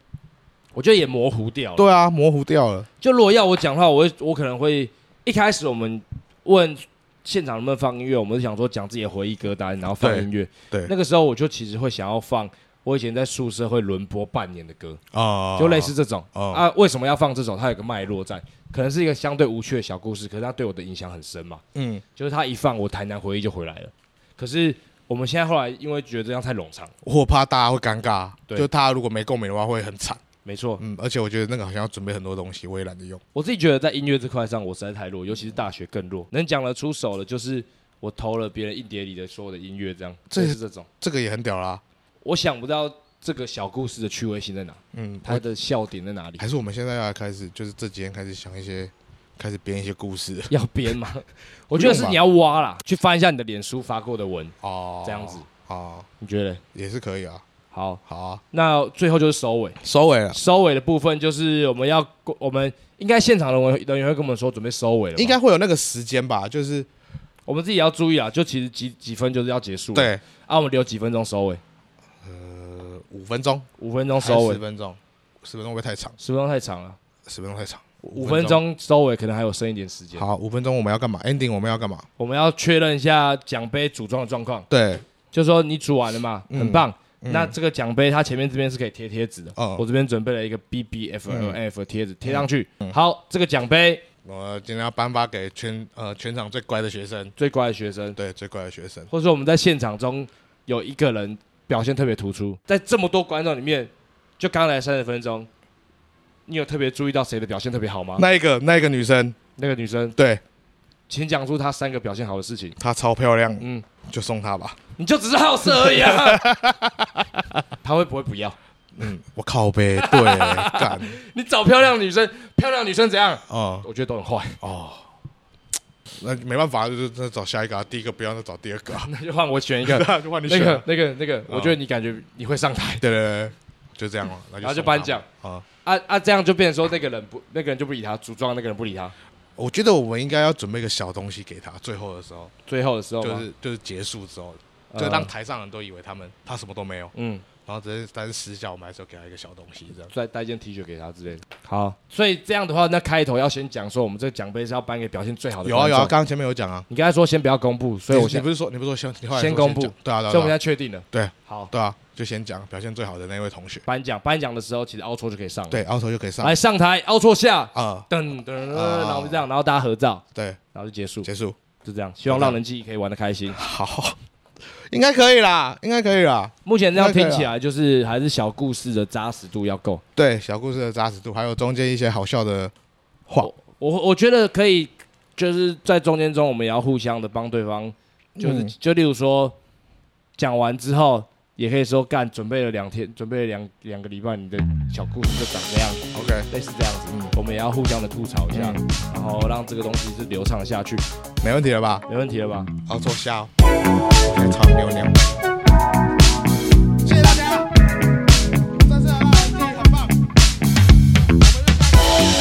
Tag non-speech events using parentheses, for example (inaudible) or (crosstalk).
我觉得也模糊掉了。对啊，模糊掉了。就如果要我讲的话，我会我可能会一开始我们问现场能不能放音乐，我们是想说讲自己的回忆歌单，然后放对音乐。对那个时候我就其实会想要放我以前在宿舍会轮播半年的歌，哦，就类似这种。哦啊，为什么要放这首？它有个脉络在，可能是一个相对无趣的小故事，可是它对我的影响很深嘛。嗯，就是它一放，我台南回忆就回来了。可是我们现在后来因为觉得这样太冗长，我怕大家会尴尬，对就大家如果没共鸣的话会很惨。没错，嗯，而且我觉得那个好像要准备很多东西，我也懒得用。我自己觉得在音乐这块上，我实在太弱，尤其是大学更弱。能讲得出手的，就是我偷了别人一碟里的所有的音乐，这样，这这是这种。这个也很屌啦。我想不到这个小故事的趣味性在哪，嗯，它的笑点在 (laughs) 哪里还，是我们现在要开始，就是这几天开始想一些，开始编一些故事要 (laughs) 编吗？我觉得是你要挖啦，去翻一下你的脸书发过的文，哦，这样子哦，你觉得？也是可以啊。好，好啊，那最后就是收尾。收尾了，收尾的部分就是我们要，我们应该现场的人人员会跟我们说准备收尾了吧。应该会有那个时间吧？就是我们自己也要注意啊，就其实几几分就是要结束了。，对，啊，我们留几分钟收尾，呃，五分钟，五分钟收还是尾十，分钟，十分钟会不会太长？十分钟太长了。十分钟太长，五分。钟收尾可能还有剩一点时间。好，五分钟我们要干嘛？ending 我们要干嘛？我们要确认一下奖杯组装的状况，对，就说你组完了嘛，嗯很棒。那这个奖杯它前面这边是可以贴贴纸的，哦嗯我这边准备了一个 B B F L F 的贴纸贴上去。好，这个奖杯我今天要颁发给全呃全场最乖的学生，最乖的学生，对，最乖的学生。或者说我们在现场中有一个人表现特别突出，在这么多观众里面，就刚来三十分钟，你有特别注意到谁的表现特别好吗？那那一个那一个女生，个女生，对请讲出她三个表现好的事情。她超漂亮，嗯，就送她吧。你就只是好色而已 (laughs) 啊！她会不会不要？嗯，我靠 (laughs) 呗，对，干你找漂亮女生，漂亮女生怎样？哦我觉得都很坏，哦，那没办法，就是那找下一个、啊，第一个不要，再找第二个、啊，那就换我选 (laughs) 哦一个。那 (laughs) 就换你那选啊。个、那个、那个，我觉得你感觉你会上台对对对，对就这样了，然然后就颁奖啊。啊啊！这样就变成说那个人不，那个人就不理他，组装的那个人不理他。我觉得我们应该要准备一个小东西给他，最后的时候，最后的时候吗就是就是结束之后，呃就让台上人都以为他们他什么都没有，嗯，然后只是但是私下我们还是要给他一个小东西这样。再带一件 T 恤给他之类的。好，所以这样的话，那开头要先讲说，我们这个奖杯是要颁给表现最好的。有啊有啊，刚。刚前面有讲啊，你刚才说先不要公布，所以我你先你，不是说你不是说先你后来说先公布讲对啊对啊，所以对我啊们现在确定了。对好，对啊，就先讲表现最好的那位同学，颁奖颁奖的时候，其实凹错就可以上了。，对，然后头就可以上来上台，凹错下，啊，噔噔，啊然后就这样，然后大家合照，对，然后就结束，结束，就这样。希望让人记忆可以玩的开心。好，应该可以啦，应该可以啦。目前这样那可以听了起来，就是还是小故事的扎实度要够。对，小故事的扎实度，还有中间一些好笑的话，我我觉得可以，就是在中间中，我们也要互相的帮对方，就是、嗯就例如说，讲完之后，也可以说干准备了两天，准备了两两个礼拜，你的小故事就长这样， OK，类似这样子，嗯我们也要互相的吐槽一下，然后让这个东西是流畅地下去，没问题了吧？没问题了吧？好，坐下、哦，开场没有鸟。